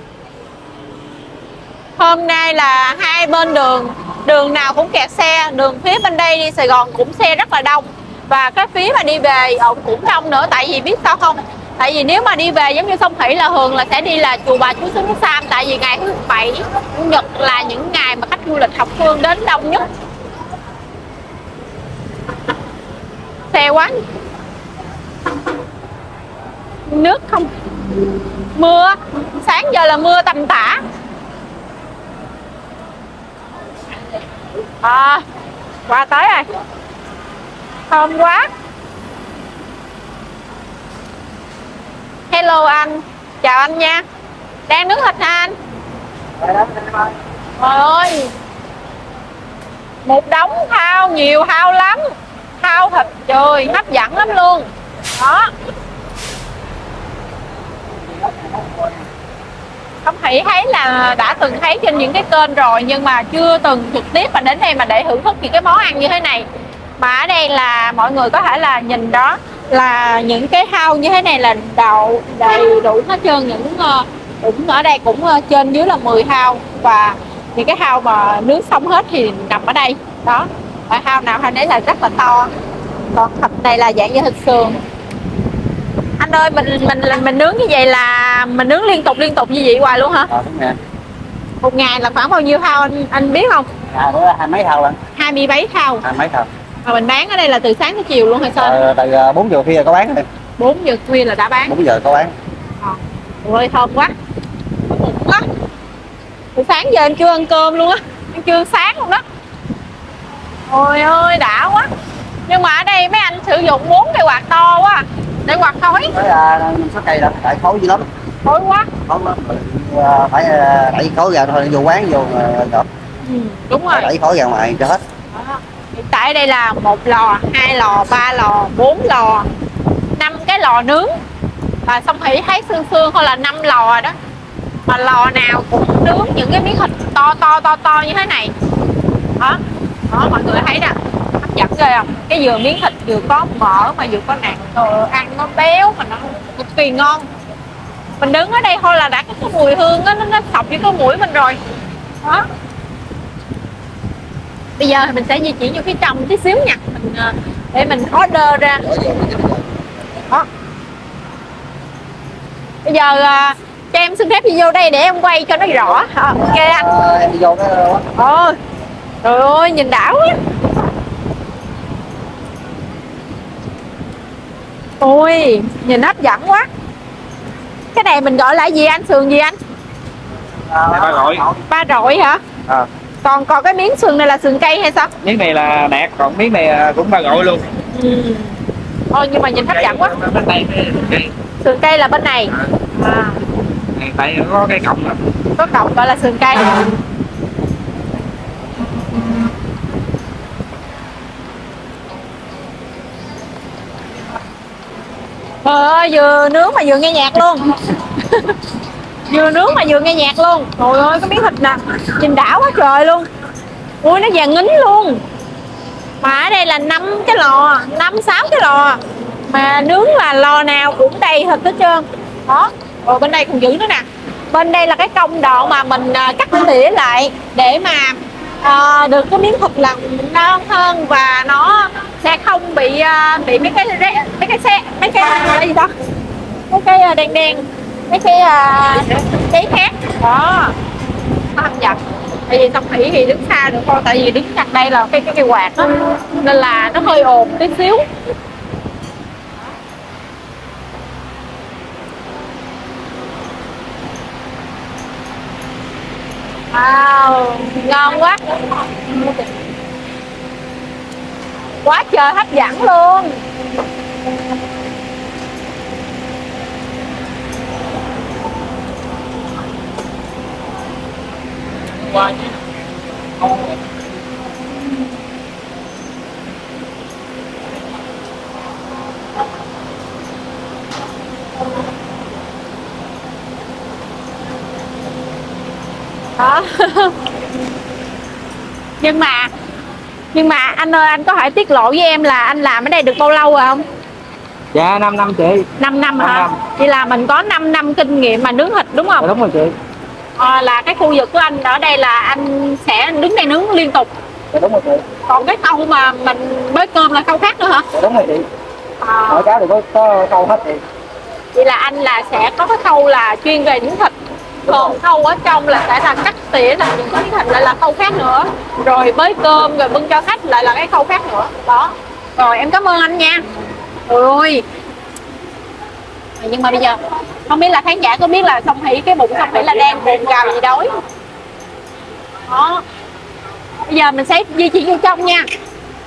Hôm nay là hai bên đường đường nào cũng kẹt xe, đường phía bên đây đi Sài Gòn cũng xe rất là đông. Và cái phía mà đi về cũng đông nữa, tại vì biết sao không? Tại vì nếu mà đi về giống như sông thủy là thường là sẽ đi là chùa bà chúa xứ núi Sam, tại vì ngày thứ bảy, chủ nhật là những ngày mà khách du lịch thập phương đến đông nhất. Xe quá. Nước không. Mưa. Sáng giờ là mưa tầm tã. À qua tới rồi. Thơm quá. Hello anh. Chào anh nha. Đang nướng thịt hả anh? Trời ơi. Một đống thao nhiều thao lắm thao thịt, trời, hấp dẫn lắm luôn. Đó. Không hỷ thấy là đã từng thấy trên những cái kênh rồi, nhưng mà chưa từng trực tiếp mà đến đây mà để thưởng thức những cái món ăn như thế này. Mà ở đây là mọi người có thể là nhìn đó, là những cái hao như thế này là đậu, đầy đủ hết trơn. Những ờ, cũng ở đây cũng ờ, trên dưới là 10 hao. Và những cái hao mà nướng xong hết thì nằm ở đây. Đó và hao nào hao đấy là rất là to. Còn thịt này là dạng như thịt sườn. Anh ơi mình mình mình nướng như vậy là mình nướng liên tục liên tục như vậy hoài luôn hả? Ờ đúng nè. một ngày là khoảng bao nhiêu thao anh anh biết không? À hai mấy thao lần. hai mươi mấy thao. Hai mấy thao. mà mình bán ở đây là từ sáng tới chiều luôn hay sao? Ờ, từ ờ, 4 giờ khuya có bán rồi. 4 giờ khuya là đã bán. 4 giờ có bán. ôi thơm quá. Bụng quá. Từ sáng giờ anh chưa ăn cơm luôn á. Anh chưa ăn sáng luôn đó ôi ơi đã quá nhưng mà ở đây mấy anh sử dụng bốn cái quạt to quá à, để quạt khói Cái à, số cây lắm, tại khối dữ lắm. khói quá Khối lắm. Ờ, phải ờ, đẩy khối ra thôi vô quán vô ờ, gọt. ừ, đúng rồi đẩy khối ra ngoài cho hết. Đó. tại đây là một lò hai lò ba lò bốn lò năm cái lò nướng và xong hỷ thấy xương xương thôi là năm lò đó mà lò nào cũng nướng những cái miếng thịt to to to to như thế này đó đó mọi người thấy nè hấp dẫn ghê không? Cái vừa miếng thịt vừa có mỡ mà vừa có nạc. Trời ăn nó béo mà nó cực kỳ ngon. Mình đứng ở đây thôi là đã có cái mùi hương đó, nó nó sọc với cái mũi mình rồi. Đó. Bây giờ thì mình sẽ di chuyển vô phía trong tí xíu nha. Mình ờ, để mình order ra. Đó. Bây giờ ờ, cho em xin phép đi vô đây để em quay cho nó rõ. Ờ, ok anh. Ờ, em đi vô cái đó. Trời ơi nhìn đảo quá. Ôi nhìn hấp dẫn quá. Cái này mình gọi là gì anh? Sườn gì anh? À, ba gọi. ba rọi hả? À, còn còn cái miếng sườn này là sườn cây hay sao? Miếng này là nạc còn miếng này à, cũng ba gọi luôn. Ừ. ôi nhưng mà nhìn hấp dẫn quá. Bên cây. Sườn cây là bên này. À, này tại có cái cọng đó có cọng gọi là sườn cây Trời ơi, vừa nướng mà vừa nghe nhạc luôn. Vừa nướng mà vừa nghe nhạc luôn. Trời ơi, cái miếng thịt nè. Nhìn đảo quá trời luôn. Ui, nó vàng ngính luôn. Mà ở đây là năm cái lò năm sáu cái lò. Mà nướng là lò nào cũng đầy thịt hết trơn. Đó, rồi bên đây còn giữ nữa nè. Bên đây là cái công đoạn mà mình à, cắt tỉa lại Để mà uh, được cái miếng thịt là ngon hơn Và nó sẽ không bị uh, bị mấy cái mấy cái xe mấy cái cái gì đó. Mấy cái uh, đen đen mấy cái à, giấy khác đó. Nó hấp dẫn. Tại vì xong thủy thì đứng xa được thôi tại vì đứng chặt đây là cái cái cái quạt đó nên là nó hơi ồn tí xíu wow ngon quá. Quá trời hấp dẫn luôn. Đó nhưng mà nhưng mà anh ơi anh có thể tiết lộ với em là anh làm ở đây được bao lâu rồi không? Dạ 5 năm chị. 5 năm Năm hả? Năm. vậy là mình có 5 năm kinh nghiệm mà nướng thịt đúng dạ, không đúng rồi chị. À, là cái khu vực của anh ở đây là anh sẽ đứng đây nướng liên tục. Dạ, đúng rồi chị. Còn cái khâu mà mình bới cơm là khâu khác nữa hả? Dạ, đúng rồi chị. À, mỗi cái đều có có câu hết chị. Vậy là anh là sẽ có cái khâu là chuyên về nướng thịt còn khâu ở trong là sẽ là cắt tỉa là những cái thịt lại là khâu khác nữa. Rồi bới cơm, rồi bưng cho khách lại là cái khâu khác nữa. Đó. Rồi, em cảm ơn anh nha. Ôi nhưng mà bây giờ, không biết là khán giả có biết là song hỷ, cái bụng song hỷ là đang bụng gào gì đói? Đó. Bây giờ mình sẽ di chuyển vô trong nha.